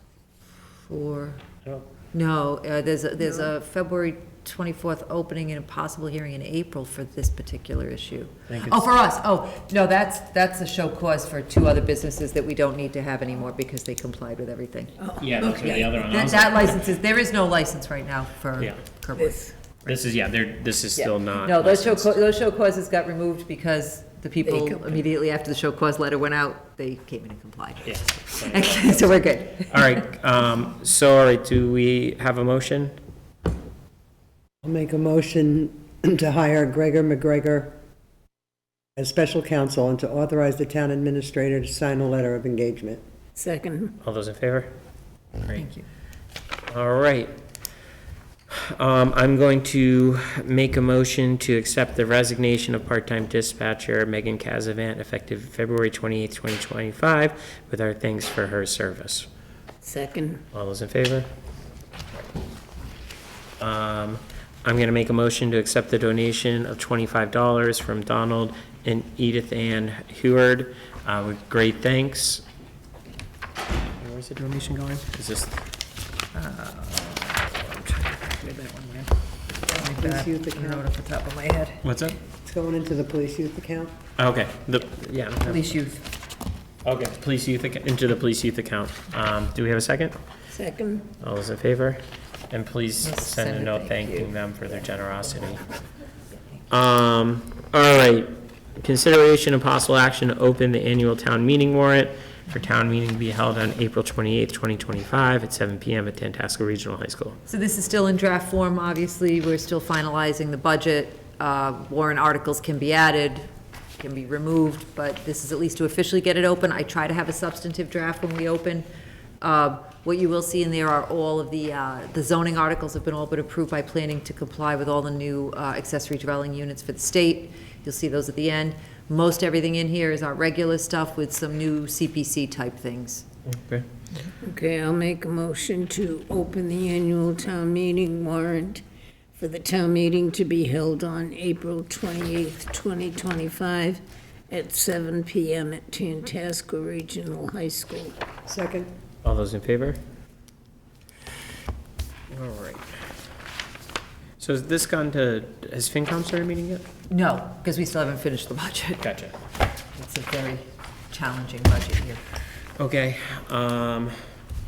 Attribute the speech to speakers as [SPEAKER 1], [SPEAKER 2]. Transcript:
[SPEAKER 1] For,
[SPEAKER 2] I don't-
[SPEAKER 1] no, uh, there's, a there's a February 24th opening and a possible hearing in April for this particular issue.
[SPEAKER 2] think
[SPEAKER 1] Oh,
[SPEAKER 2] it's-
[SPEAKER 1] for us, oh, no, that's, that's a show cause for two other businesses that we don't need to have anymore because they complied with everything.
[SPEAKER 3] Oh,
[SPEAKER 2] Yeah, that's where the other one. I
[SPEAKER 1] That
[SPEAKER 2] was
[SPEAKER 1] that
[SPEAKER 2] like-
[SPEAKER 1] license is, there is no license right now for
[SPEAKER 2] Yeah.
[SPEAKER 1] Kerwood.
[SPEAKER 3] This,
[SPEAKER 2] This is, yeah, there, this is
[SPEAKER 1] Yeah.
[SPEAKER 2] still not.
[SPEAKER 1] No, those show,
[SPEAKER 2] licensed.
[SPEAKER 1] ca- those show causes got removed because the people
[SPEAKER 3] complied.
[SPEAKER 1] immediately after the show cause letter went out, they came in and complied.
[SPEAKER 2] Yeah.
[SPEAKER 1] So we're good.
[SPEAKER 2] All right, um, so, all right, do we have a motion?
[SPEAKER 4] I'll make a motion to hire Gregor McGregor as special counsel and to authorize the town administrator to sign a letter of engagement.
[SPEAKER 3] second,
[SPEAKER 2] All those in favor?
[SPEAKER 1] Thank you.
[SPEAKER 2] All right. Um, I'm going to make a motion to accept the resignation of part-time dispatcher Megan Casavant effective February twenty-eighth, twenty twenty-five, with our thanks for her service.
[SPEAKER 3] second,
[SPEAKER 2] All those in favor? Um, I'm gonna make a motion to accept the donation of twenty-five dollars from Donald and Edith Ann Heward, uh, with great thanks. Where's the donation going? Is this? uh, I'm trying to calculate that one way.
[SPEAKER 4] Police youth
[SPEAKER 1] I
[SPEAKER 4] account.
[SPEAKER 1] off the top of my head.
[SPEAKER 2] What's up?
[SPEAKER 4] It's going into the police youth account.
[SPEAKER 2] Okay, the, yeah, okay.
[SPEAKER 1] Police youth.
[SPEAKER 2] okay, police youth, acc- into the police youth account. Um, do we have a second?
[SPEAKER 3] second.
[SPEAKER 2] All those in favor? And please
[SPEAKER 1] Yes,
[SPEAKER 2] send a
[SPEAKER 1] send a
[SPEAKER 2] note
[SPEAKER 1] thank
[SPEAKER 2] thanking
[SPEAKER 1] you.
[SPEAKER 2] them for their generosity. Um, all right, consideration and possible action to open the annual town meeting warrant for town meeting to be held on April twenty-eighth, twenty twenty-five at seven PM at Tantasco Regional High School.
[SPEAKER 1] So this is still in draft form, obviously, we're still finalizing the budget. Uh, Warrant articles can be added, can be removed, but this is at least to officially get it open. I try to have a substantive draft when we open. Uh, What you will see in there are all of the, uh, the zoning articles have been all but approved by planning to comply with all the new uh, accessory dwelling units for the state. You'll see those at the end. Most everything in here is our regular stuff with some new CPC-type things.
[SPEAKER 2] Okay.
[SPEAKER 3] Okay, I'll make a motion to open the annual town meeting warrant for the town meeting to be held on April 28th, 2025, at 7 PM at Tantasco Regional High School.
[SPEAKER 4] Second?
[SPEAKER 2] All those in favor? All right. So has this gone to, has FinCom started meeting yet?
[SPEAKER 1] No, because we still haven't finished the budget.
[SPEAKER 2] Gotcha.
[SPEAKER 1] It's a very challenging budget year.
[SPEAKER 2] Okay, um,